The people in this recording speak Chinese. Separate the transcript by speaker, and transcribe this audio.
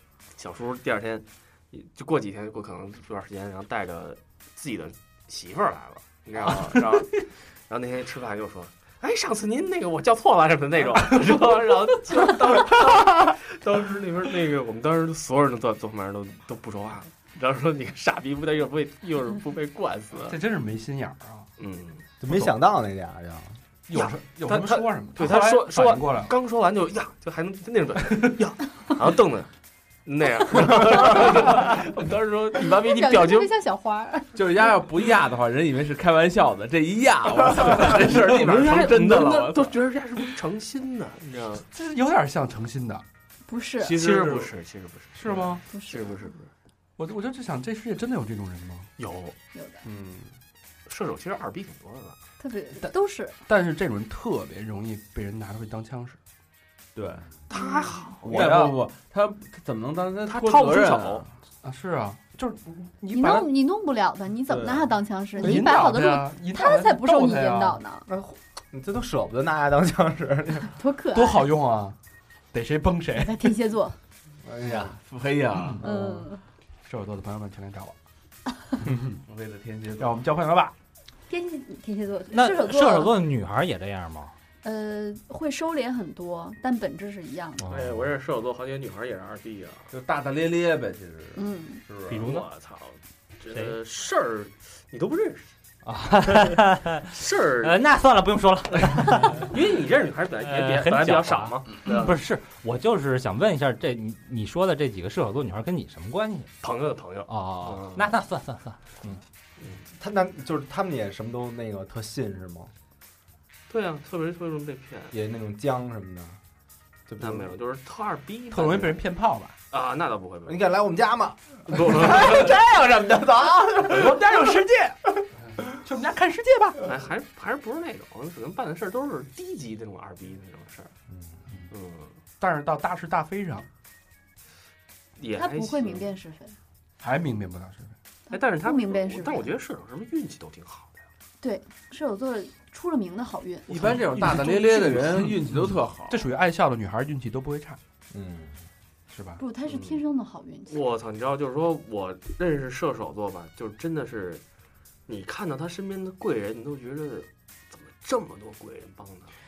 Speaker 1: 小叔第二天就过几天过可能这段时间，然后带着自己的媳妇儿来了，你知道吗？然后然后那天吃饭又说。哎，上次您那个我叫错了什么的那种，然后然后就当时当时那边那个我们当时所有人都坐坐旁边都都不说话了，然后说你个傻逼不但一会儿被一会儿不被灌死，
Speaker 2: 这真是没心眼儿啊！
Speaker 1: 嗯，
Speaker 3: 就没想到那点儿就。
Speaker 2: 有什有
Speaker 1: 他
Speaker 2: 什么
Speaker 1: 他
Speaker 2: 说什么？
Speaker 1: 对
Speaker 2: 后
Speaker 1: 他
Speaker 2: 来
Speaker 1: 说说
Speaker 2: 反应过来了，
Speaker 1: 刚说完就呀，就还能那种表情呀，然后瞪瞪那样。 我们当时说你妈逼，你表情
Speaker 4: 特别像小花儿，
Speaker 5: 就是压要不压的话，人以为是开玩笑的，这一压，我操，这事儿立马成真的了，我
Speaker 1: 都
Speaker 5: 操
Speaker 1: 觉得人家是不是诚心的，你知道吗？
Speaker 2: 这是有点像诚心的，
Speaker 4: 不是
Speaker 1: 其
Speaker 5: 其
Speaker 1: 实不是，其实不是，
Speaker 2: 是？吗？
Speaker 4: 不
Speaker 1: 其
Speaker 4: 是
Speaker 1: 实不是，不是
Speaker 2: 我我就就想，这世界真的有这种人吗？
Speaker 1: 有
Speaker 4: 有的，
Speaker 5: 嗯，
Speaker 1: 射手其实二逼挺多的吧？
Speaker 4: 特别
Speaker 2: 但
Speaker 4: 都是
Speaker 2: 但是这种人特别容易被人拿出去当枪使。
Speaker 5: 对。
Speaker 1: 他好，
Speaker 5: 但不不，不他他怎么能当他
Speaker 1: 他
Speaker 5: 脱
Speaker 1: 掏不
Speaker 5: 责
Speaker 1: 出
Speaker 5: 任
Speaker 1: 手
Speaker 5: 啊？
Speaker 2: 啊，是啊，就是你
Speaker 4: 你
Speaker 2: 你把啊
Speaker 4: 弄你弄不了他，你怎么拿他当枪使？
Speaker 2: 他
Speaker 4: 你
Speaker 2: 引
Speaker 4: 摆好
Speaker 2: 导
Speaker 4: 的
Speaker 2: 他
Speaker 4: 路，
Speaker 2: 呀，引导
Speaker 4: 他才不受
Speaker 2: 逗
Speaker 4: 你
Speaker 2: 他
Speaker 4: 引
Speaker 2: 呀
Speaker 4: 导，呢，
Speaker 3: 你嗯这都舍不得拿它当枪使，
Speaker 4: 多可爱！
Speaker 2: 多好用啊！逮谁崩 谁。
Speaker 4: 哎天蝎座，
Speaker 2: 哎呀，
Speaker 5: 腹黑呀，
Speaker 4: 嗯，
Speaker 2: 射手座的朋友们，请来找我，
Speaker 5: 为了天蝎
Speaker 2: 让我
Speaker 5: 座，
Speaker 2: 们交朋友吧。
Speaker 4: 天蝎天蝎座，
Speaker 6: 那
Speaker 4: 射手
Speaker 6: 射手座的女孩也这样吗？
Speaker 4: 呃会收敛很多，但本质是一样的。
Speaker 6: 嗯
Speaker 1: 哎，我认识射手座好几个女孩也是二逼啊，
Speaker 5: 就大大咧咧呗，其实
Speaker 4: 嗯，
Speaker 5: 是不是？
Speaker 6: 比如呢
Speaker 1: 我操，这事儿你都不认识啊，事儿，
Speaker 6: 呃，那算了，不用说了。
Speaker 1: 因为你认识女孩本来也
Speaker 6: 呃
Speaker 1: 也
Speaker 6: 很
Speaker 1: 本来比较
Speaker 6: 小
Speaker 1: 少
Speaker 6: 啊
Speaker 1: 嘛，
Speaker 6: 不是，是我就是想问一下，这你你说的这几个射手座女孩跟你什么关系？
Speaker 1: 朋友的朋友，
Speaker 6: 哦
Speaker 1: 嗯，
Speaker 6: 那那算 算算，
Speaker 3: 他那就是他们也什么都那个特信是吗？
Speaker 1: 对啊，特别特别容易被骗。
Speaker 3: 也那种僵什么的，就比
Speaker 1: 那
Speaker 3: 如
Speaker 1: 没有，就是特二逼，
Speaker 2: 特容易被人骗炮吧？
Speaker 1: 啊，那倒不会，不会
Speaker 3: 你敢来我们家吗？
Speaker 1: 不不不
Speaker 3: 还有什么的，走，
Speaker 2: 我们家有世界，去我们家看世界吧。
Speaker 1: 哎，还还是不是那种，可能办的事儿都是低级那种二逼的那种事儿。嗯，
Speaker 2: 但是到大是大非上
Speaker 1: 也
Speaker 4: 他
Speaker 1: 还
Speaker 4: 不会
Speaker 1: 行
Speaker 4: 明。辨是非，
Speaker 2: 还明辨不了是非。
Speaker 1: 哎，但是他
Speaker 4: 不明辨是非。
Speaker 1: 但我觉得射手什么运气都挺好的。
Speaker 4: 射手座出了名的好运，
Speaker 5: 一般这种大大咧咧的人运气都特好
Speaker 2: 这，属于爱笑的女孩，运气都不会差，
Speaker 3: 嗯，
Speaker 2: 是吧？
Speaker 4: 不，他是天生的好运气。
Speaker 1: 我操，你知道，就是说我认识射手座吧，就是真的是，你看到他身边的贵人，你都觉得怎么这么多贵人帮他，